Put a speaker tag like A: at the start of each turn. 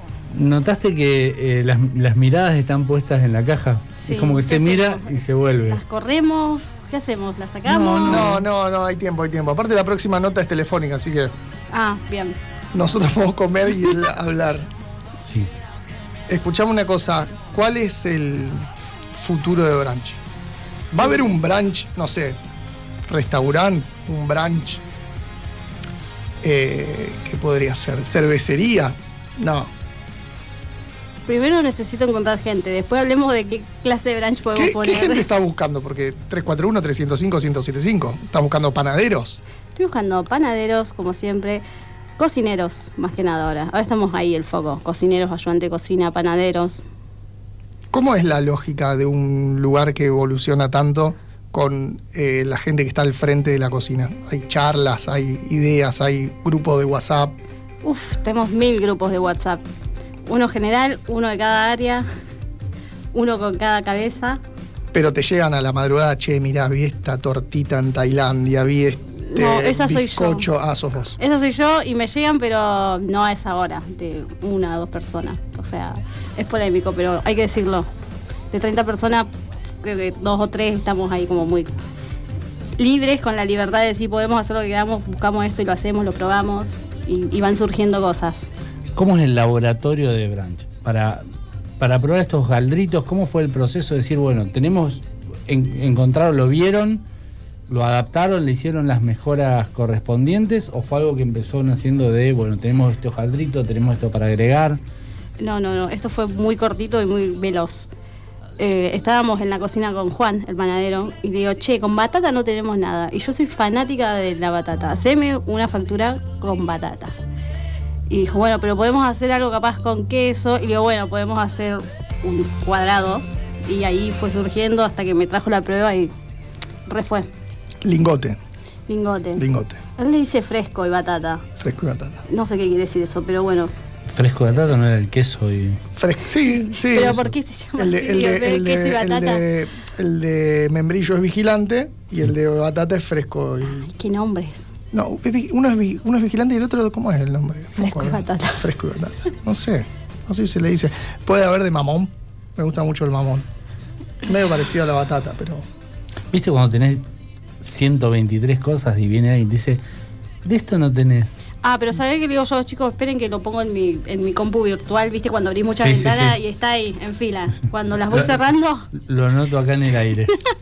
A: ¿Notaste que eh, las, las miradas están puestas en la caja?
B: Sí,
A: es como que
B: ¿qué
A: se mira
B: hacemos?
A: y se vuelve.
B: Las corremos, ¿qué hacemos? ¿Las sacamos?
C: No, no, no, hay tiempo, hay tiempo. Aparte la próxima nota es telefónica, así que
B: Ah, bien.
C: nosotros podemos comer y él hablar.
A: Sí.
C: Escuchame una cosa, ¿cuál es el futuro de Branch? ¿Va a haber un Branch, no sé, restaurante, un Branch eh, que podría ser? ¿Cervecería? No.
B: Primero necesito encontrar gente, después hablemos de qué clase de branch podemos
C: ¿Qué, qué
B: poner.
C: gente está buscando? Porque 341, 305, 1075. ¿Está buscando panaderos?
B: Estoy buscando panaderos, como siempre, cocineros, más que nada ahora. Ahora estamos ahí el foco. Cocineros, ayudante de cocina, panaderos.
C: ¿Cómo es la lógica de un lugar que evoluciona tanto con eh, la gente que está al frente de la cocina? Hay charlas, hay ideas, hay grupos de WhatsApp.
B: Uf, tenemos mil grupos de WhatsApp. Uno general, uno de cada área, uno con cada cabeza.
C: Pero te llegan a la madrugada, che, mirá, vi esta tortita en Tailandia, vi este
B: No, esa soy yo.
C: bizcocho". Ah, sos vos.
B: Esa soy yo y me llegan, pero no a esa hora, de una o dos personas. O sea, es polémico, pero hay que decirlo. De 30 personas, creo que dos o tres estamos ahí como muy libres con la libertad de decir podemos hacer lo que queramos, buscamos esto y lo hacemos, lo probamos y, y van surgiendo cosas.
A: ¿Cómo es el laboratorio de Branch? Para, para probar estos galdritos, ¿cómo fue el proceso de decir, bueno, tenemos, en- encontraron, lo vieron, lo adaptaron, le hicieron las mejoras correspondientes o fue algo que empezó haciendo de, bueno, tenemos estos galdritos, tenemos esto para agregar?
B: No, no, no, esto fue muy cortito y muy veloz. Eh, estábamos en la cocina con Juan, el panadero, y le digo, che, con batata no tenemos nada. Y yo soy fanática de la batata. Haceme una factura con batata. Y dijo, bueno, pero podemos hacer algo capaz con queso. Y le digo, bueno, podemos hacer un cuadrado. Y ahí fue surgiendo hasta que me trajo la prueba y re fue.
C: Lingote,
B: Lingote.
C: lingote,
B: Él le dice fresco y batata.
C: fresco y batata.
B: No sé qué quiere decir eso, pero bueno.
A: Fresco de trato no era el queso y...
C: Fresco, sí, sí.
B: ¿Pero por qué se llama
C: El de,
B: así?
C: el,
B: en
C: de,
B: vez de
C: el,
B: queso y
C: de, el
B: batata.
C: de- el de membrillo es vigilante y el de batata es fresco. y-
B: ¿Qué nombres?
C: no, es vi- uno es, vi- uno es vigilante y el otro, ¿cómo es el nombre? No
B: Fresco y
C: acuerdo.
B: batata.
C: Fresco y batata. No sé, no sé si se le dice. Puede haber de mamón, me gusta mucho el mamón. Medio parecido a la batata, pero
A: ¿Viste cuando tenés 123 cosas y viene alguien y te dice, de esto no tenés?
B: Ah, pero ¿sabés que le digo yo, chicos? Esperen que lo pongo en mi, en mi compu virtual, ¿viste? Cuando abrís muchas
A: Sí, sí,
B: ventanas
A: sí.
B: y está ahí, en fila. Cuando las voy
A: Lo-
B: cerrando,
A: Lo noto acá en el aire.